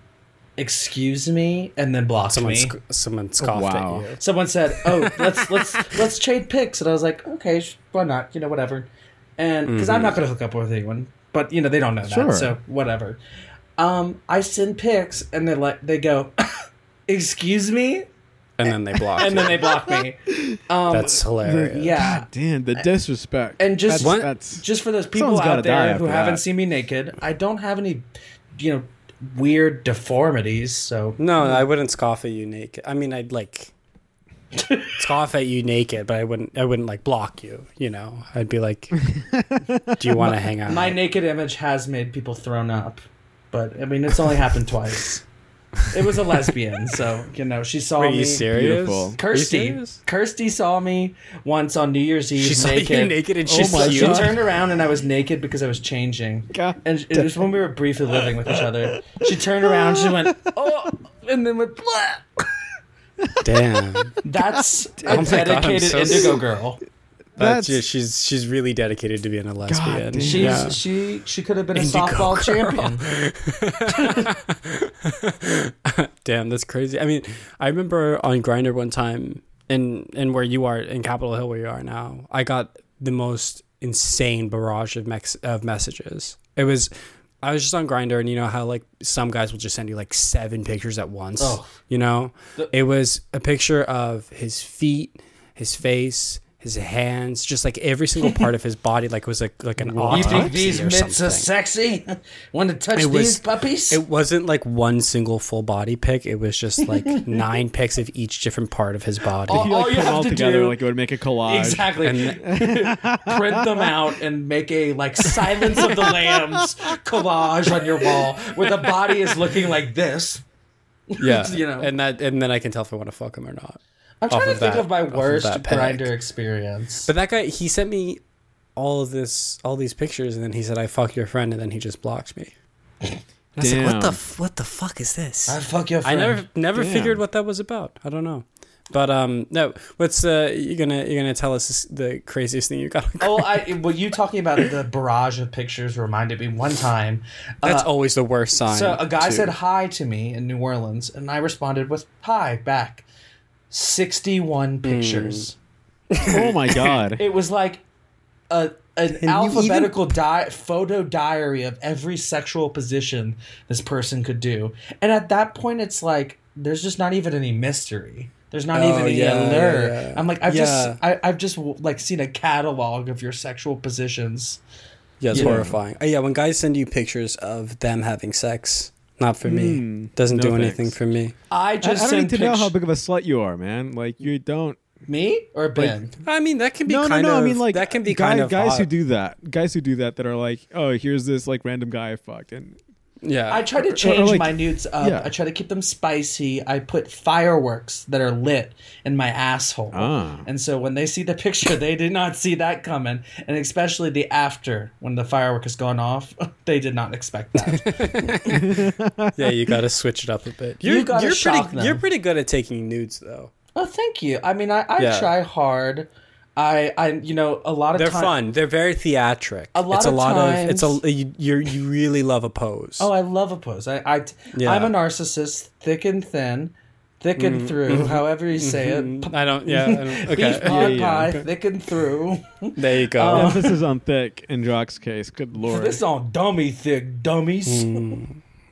"Excuse me," and then blocked Someone, me. sc- someone scoffed wow. at you. someone said, "Oh, let's let's let's trade pics," and I was like, "Okay, sh- why not? You know, whatever." And because I'm not going to hook up with anyone, but you know they don't know that, Sure. so whatever. Um, I send pics, and they like they go, "Excuse me," And then they blocked. and you. then they block me. Um, That's hilarious. yeah. God damn the disrespect. And just- that's, One- that's just for those people Someone's gotta out die there after who haven't that. seen me naked, I don't have any, you know, weird deformities. So No, I wouldn't scoff at you naked. I mean, I'd like scoff at you naked, but I wouldn't. I wouldn't like block you. You know, I'd be like, "Do you want to hang out?" my naked image has made people thrown up, but I mean, it's only happened twice. It was a lesbian, so you know she saw Are me. you serious? Beautiful. Are you Kirsty, serious? Kirsty saw me once on New Year's Eve She saw naked. you naked, and she Oh my saw She you. God. turned around and I was naked because I was changing. God And it was when we were briefly living with each other. She turned around, she went, "Oh," and then went, "Bleh." Damn, That's Oh a my God, I'm dedicated so indigo sorry. girl. that's, That's- just she's she's really dedicated to being a lesbian. damn. She's Yeah. she she could have been a Indigo softball girl. champion. Damn, that's crazy. I mean, I remember on Grinder one time, and and where you are in Capitol Hill, where you are now, I got the most insane barrage of mex- of messages. It was, I was just on Grinder, and you know how like some guys will just send you like seven pictures at once. Oh. You know, The- it was a picture of his feet, his face. His hands, just like every single part of his body, like was like like an You autopsy think these or mitts something. are sexy? Want to touch It was- these puppies? It wasn't like one single full body pic. It was just like nine pics of each different part of his body. Oh, you like all you put them have all to together do- like it would make a collage. exactly. Print them out and make a like Silence of the Lambs collage on your wall where the body is looking like this. yeah, you know. and that, and then I can tell if I want to fuck him or not. I'm Off trying to of think that- of my off of worst that pic. grinder experience. But that guy, he sent me all of this, all these pictures, and then he said, "I fuck your friend," and then he just blocked me. And I was like, "What the, Damn. f- what the fuck is this?" I Ah, fuck your I friend. never, never Damn. figured what that was about. I don't know. But um, no. What's uh, you gonna you gonna tell us this- the craziest thing you got? on- Oh, I well, you talking about the barrage of pictures reminded me one time. That's always the worst sign. uh, So a guy too. said hi to me in New Orleans, and I responded with hi back. 61 pictures. oh my god. It was like a, an alphabetical di- photo diary of every sexual position this person could do. And at that point, it's like, there's just not even any mystery. There's not Oh, even any yeah, allure. yeah, yeah. I'm like, I've Yeah. just, I, I've just like seen a catalog of your sexual positions. Yeah, it's Yeah. horrifying. Oh, yeah, when guys send you pictures of them having sex, not for me. Mm, Doesn't no do anything thanks. for me. I I, I just don't need sent to know how pictures. big of a slut you are, man. Like you don't. me or Ben. I mean, that can be No, no, kind no. of. I mean, like that can be guy- kind of guys who odd. do that. Guys who do that that are like, oh, here's this like random guy I fucked, and Yeah, I try to change like- my nudes up. yeah. I try to keep them spicy. I put fireworks that are lit in my asshole. Ah. And so when they see the picture, they did not see that coming. And especially the after when the firework has gone off, they did not expect that. yeah, you got to switch it up a bit. You're, gotta you're shock pretty. them. You're pretty good at taking nudes, though. oh, thank you. I mean, I, I Yeah. try hard. I, I, you know, a lot of They're time- fun. They're very theatric. A lot it's a of lot times- of. It's a. You you're, you really love a pose. Oh, I love a pose. I, I Yeah. I'm a narcissist, thick and thin, thick Mm-hmm. and through, however you say it. P- I don't. Yeah. I don't, okay. Beef pod yeah, pie, okay. thick and through. There you go. emphasis on thick in Jock's case. Good lord. Uh-huh. This on dummy thick dummies. Um,